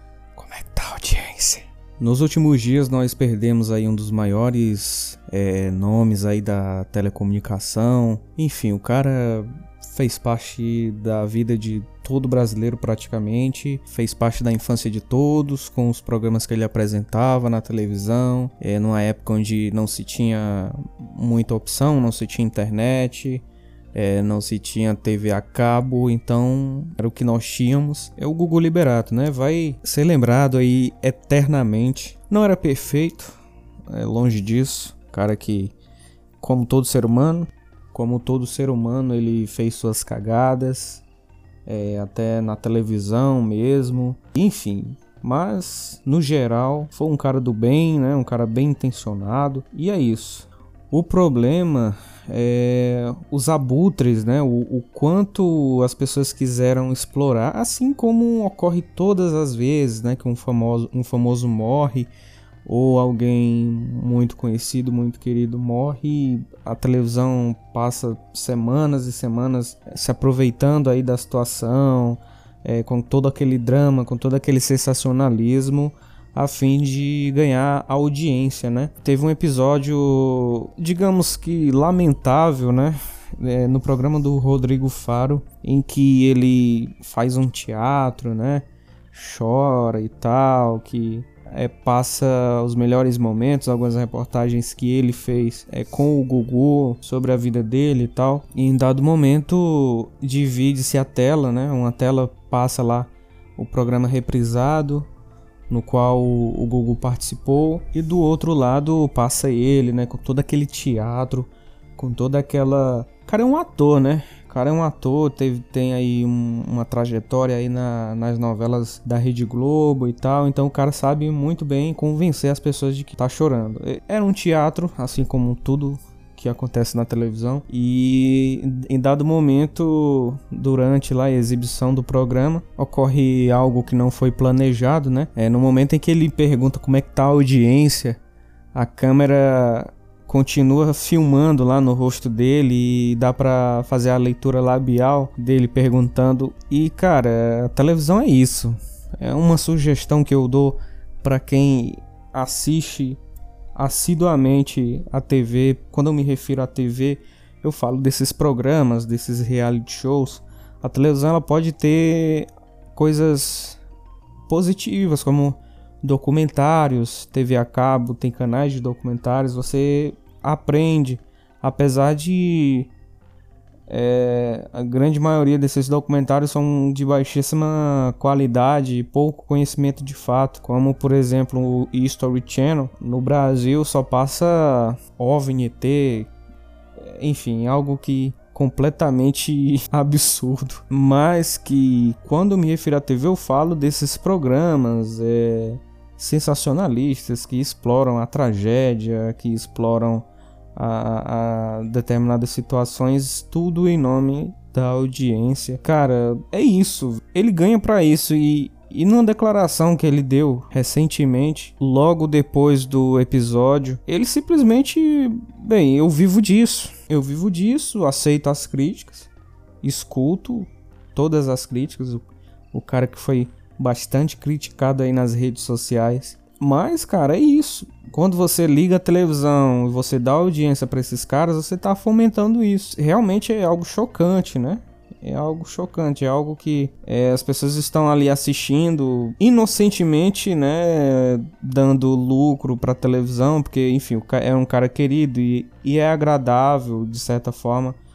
Nos últimos dias nós perdemos aí um dos maiores é, nomes aí da telecomunicação. Enfim, o cara fez parte da vida de todo brasileiro praticamente, fez parte da infância de todos, com os programas que ele apresentava na televisão, é, numa época onde não se tinha muita opção, não se tinha internet, é, não se tinha TV a cabo, então era o que nós tínhamos. É o Gugu Liberato, né? Vai ser lembrado aí eternamente. Não era perfeito, é longe disso. Cara que, como todo ser humano, como todo ser humano, ele fez suas cagadas, é, até na televisão mesmo, enfim. Mas, no geral, foi um cara do bem, né? Um cara bem intencionado. E é isso. O problema é os abutres, né? O, o, quanto as pessoas quiseram explorar, assim como ocorre todas as vezes, né? Que um famoso, um famoso morre ou alguém muito conhecido, muito querido morre, a televisão passa semanas e semanas se aproveitando aí da situação, é, com todo aquele drama, com todo aquele sensacionalismo a fim de ganhar audiência, né? Teve um episódio, digamos que lamentável, né? É, no programa do Rodrigo Faro, em que ele faz um teatro, né? Chora e tal, que é, passa os melhores momentos, algumas reportagens que ele fez é, com o Gugu sobre a vida dele e tal. E em dado momento divide-se a tela, né? Uma tela passa lá o programa reprisado no qual o Gugu participou, e do outro lado passa ele, né, com todo aquele teatro, com toda aquela. O cara é um ator, né? O cara é um ator, teve, tem aí um, uma trajetória aí na, nas novelas da Rede Globo e tal, então o cara sabe muito bem convencer as pessoas de que tá chorando. Era um teatro, assim como tudo que acontece na televisão. E em dado momento, durante lá a exibição do programa, ocorre algo que não foi planejado, né? É no momento em que ele pergunta como é que tá a audiência, a câmera continua filmando lá no rosto dele e dá para fazer a leitura labial dele perguntando. E cara, a televisão é isso. É uma sugestão que eu dou para quem assiste assiduamente a TV. Quando eu me refiro à TV, eu falo desses programas, desses reality shows. A televisão ela pode ter coisas positivas, como documentários, TV a cabo, tem canais de documentários, você aprende, apesar de é, a grande maioria desses documentários são de baixíssima qualidade e pouco conhecimento de fato, como por exemplo o History Channel. No Brasil só passa OVNI, enfim, algo que completamente absurdo, mas que quando me refiro à TV eu falo desses programas é, sensacionalistas que exploram a tragédia, que exploram a, a determinadas situações, tudo em nome da audiência. Cara, é isso. Ele ganha para isso e e numa declaração que ele deu recentemente, logo depois do episódio, ele simplesmente, bem, eu vivo disso. Eu vivo disso, aceito as críticas, escuto todas as críticas. O, o cara que foi bastante criticado aí nas redes sociais. Mas, cara, é isso. Quando você liga a televisão e você dá audiência para esses caras, você tá fomentando isso. Realmente é algo chocante, né? É algo chocante, é algo que é, as pessoas estão ali assistindo inocentemente, né? Dando lucro pra televisão, porque, enfim, é um cara querido e, e é agradável, de certa forma,